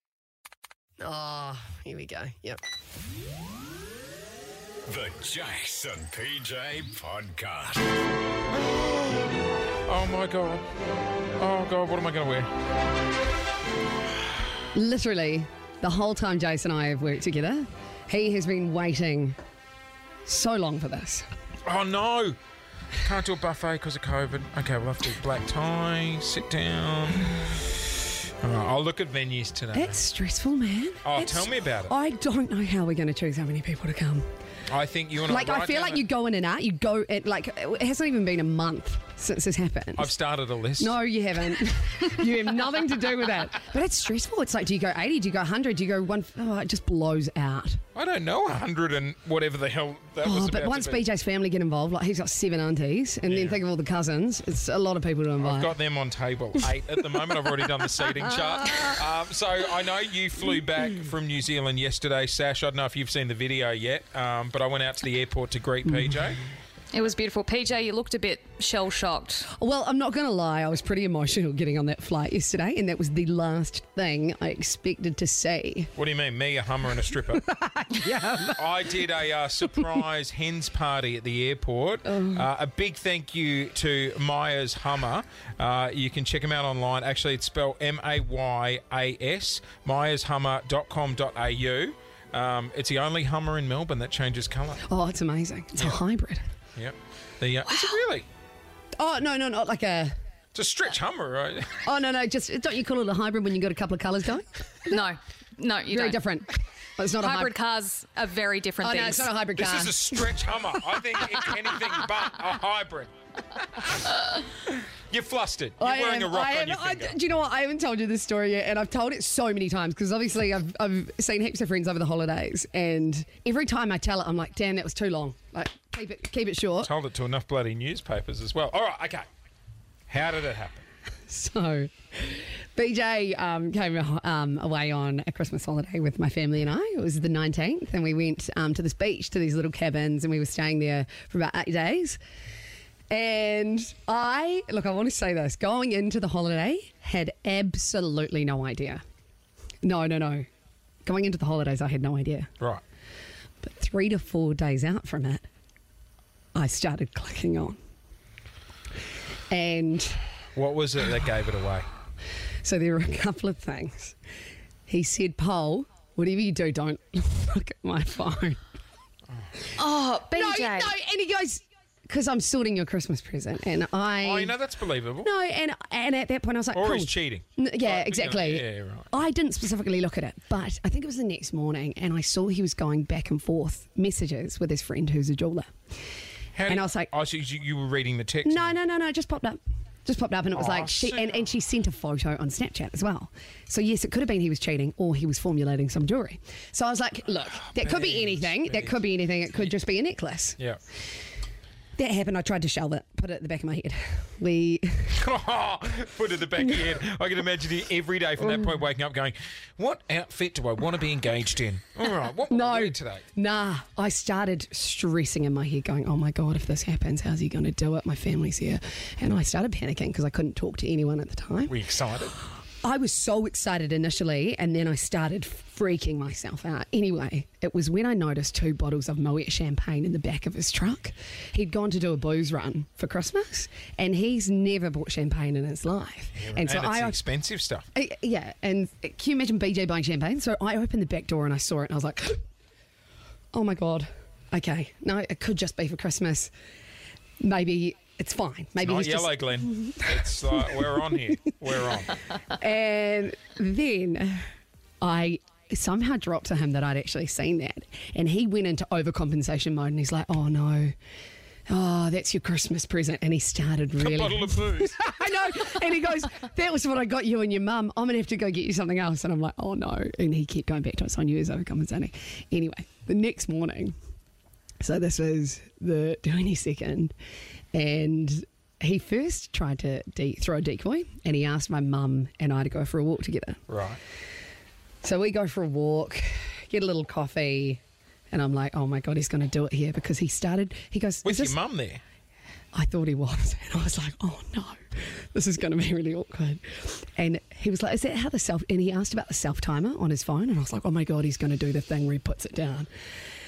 Oh, here we go. Yep. The Jason PJ Podcast. Oh my god. Oh god, what am I going to wear? Literally, the whole time Jason and I have worked together, he has been waiting so long for this. Oh no! Can't do a buffet because of COVID. Okay, we'll have to do black tie, sit down. All right, I'll look at venues today. It's stressful, man. Oh, It's- tell me about it. I don't know how we're going to choose how many people to come. I think you and Like, I. I feel like you go in and out. You go, it, like, it hasn't even been a month since this happened. I've started a list. No, you haven't. you have nothing to do with that. But it's stressful. It's like, do you go 80? Do you go 100? Do you go one? Oh, it just blows out. I don't know. a hundred and whatever the hell that was. Oh, about but to once be. BJ's family get involved, like he's got seven aunties, and then Yeah. think of all the cousins. It's a lot of people to I've invite. got them on table eight at the moment. I've already done the seating chart. Um, so I know you flew back from New Zealand yesterday, Sash. I don't know if you've seen the video yet, um, but I went out to the airport to greet PJ. It was beautiful. PJ, you looked a bit shell shocked. well, I'm not going to lie. I was pretty emotional getting on that flight yesterday, and that was the last thing I expected to see. What do you mean, me, a Hummer, and a stripper? I did a uh, surprise hens party at the airport. Uh, a big thank you to Myers Hummer. Uh, you can check him out online. Actually, it's spelled M A Y A S, myershummer.com.au. Um, it's the only Hummer in Melbourne that changes colour. Oh, it's amazing. It's a hybrid. Yep. The, uh, Is it really? Oh no, no, not like a. It's a stretch Hummer, right? Oh no, no, just don't you call it a hybrid when you got a couple of colours going? No, no, Very you don't. different. Well, it's not Hybrid a hybrid. cars are very different Oh no, it's things. not a hybrid This car. is a stretch Hummer. I think it's anything but a hybrid. You're flustered. You're I wearing am- a rock I on am- your I- finger. do you know what? I haven't told you this story yet, and I've told it so many times because obviously I've, I've seen heaps of friends over the holidays, and every time I tell it, I'm like, damn, that was too long. Like, keep it, keep it short. told it to enough bloody newspapers as well. All right, okay. How did it happen? So, BJ um, came um, away on a Christmas holiday with my family and I. It was the 19th, and we went um, to this beach to these little cabins, and we were staying there for about eight days. And I, look, I want to say this going into the holiday, had absolutely no idea. No, no, no. Going into the holidays, I had no idea. Right. But three to four days out from it, I started clicking on. And. What was it that gave it away? So there were a couple of things. He said, Paul, whatever you do, don't look at my phone. oh, No, BJ. no. And he goes, because I'm sorting your Christmas present. And I. Oh, you know, that's believable. No, and, and at that point, I was like, Or cool. he's cheating. N- Yeah, Like, you exactly. know, yeah, right. I didn't specifically look at it, but I think it was the next morning, and I saw he was going back and forth messages with his friend who's a jeweler. How And did- I was like- oh, so you, you were reading the text? No, no, no, no. It just popped up. Just popped up, and it was Oh, like she shit. and, and she sent a photo on Snapchat as well. So yes, it could have been he was cheating or he was formulating some jewelry. So I was like, look, that could be Beans, anything. That beans. could be anything. It could just be a necklace. Ah, Yeah. That happened. I tried to shelve it, put it at the back of my head. We Put it in the back of your head. I can imagine you every day from that point waking up going, What outfit do I want to be engaged in? All right, what will no I wear today? Nah, I started stressing in my head, going, oh my god, if this happens, how's he going to do it? My family's here, and I started panicking because I couldn't talk to anyone at the time. Were you excited? I was so excited initially, and then I started freaking myself out. Anyway, it was when I noticed two bottles of Moet champagne in the back of his truck. He'd gone to do a booze run for Christmas, and he's never bought champagne in his life. And, it's the I. expensive stuff. I- Yeah, and can you imagine BJ buying champagne? So I opened the back door and I saw it, and I was like, oh my God, okay, no, it could just be for Christmas. Maybe it's fine. Maybe Not he's just- yellow, Glenn. It's like, we're on here. We're on. And then I somehow dropped to him that I'd actually seen that. And he went into overcompensation mode and he's like, oh no. Oh, that's your Christmas present. And he started A really. bottle of booze. I know. And he goes, That was what I got you and your mum. I'm going to have to go get you something else. And I'm like, Oh, no. And he kept going back to it. So I knew he was overcompensating. Anyway, the next morning, so this was the 22nd, and he first tried to de- throw a decoy and he asked my mum and I to go for a walk together. Right. So we go for a walk, get a little coffee. And I'm like, oh my God, he's going to do it here because he started. He goes, With "Is this- your mum there. I thought he was. And I was like, oh no, this is going to be really awkward. And he was like, is that how the self, and he asked about the self timer on his phone. And I was like, oh my God, he's going to do the thing where he puts it down.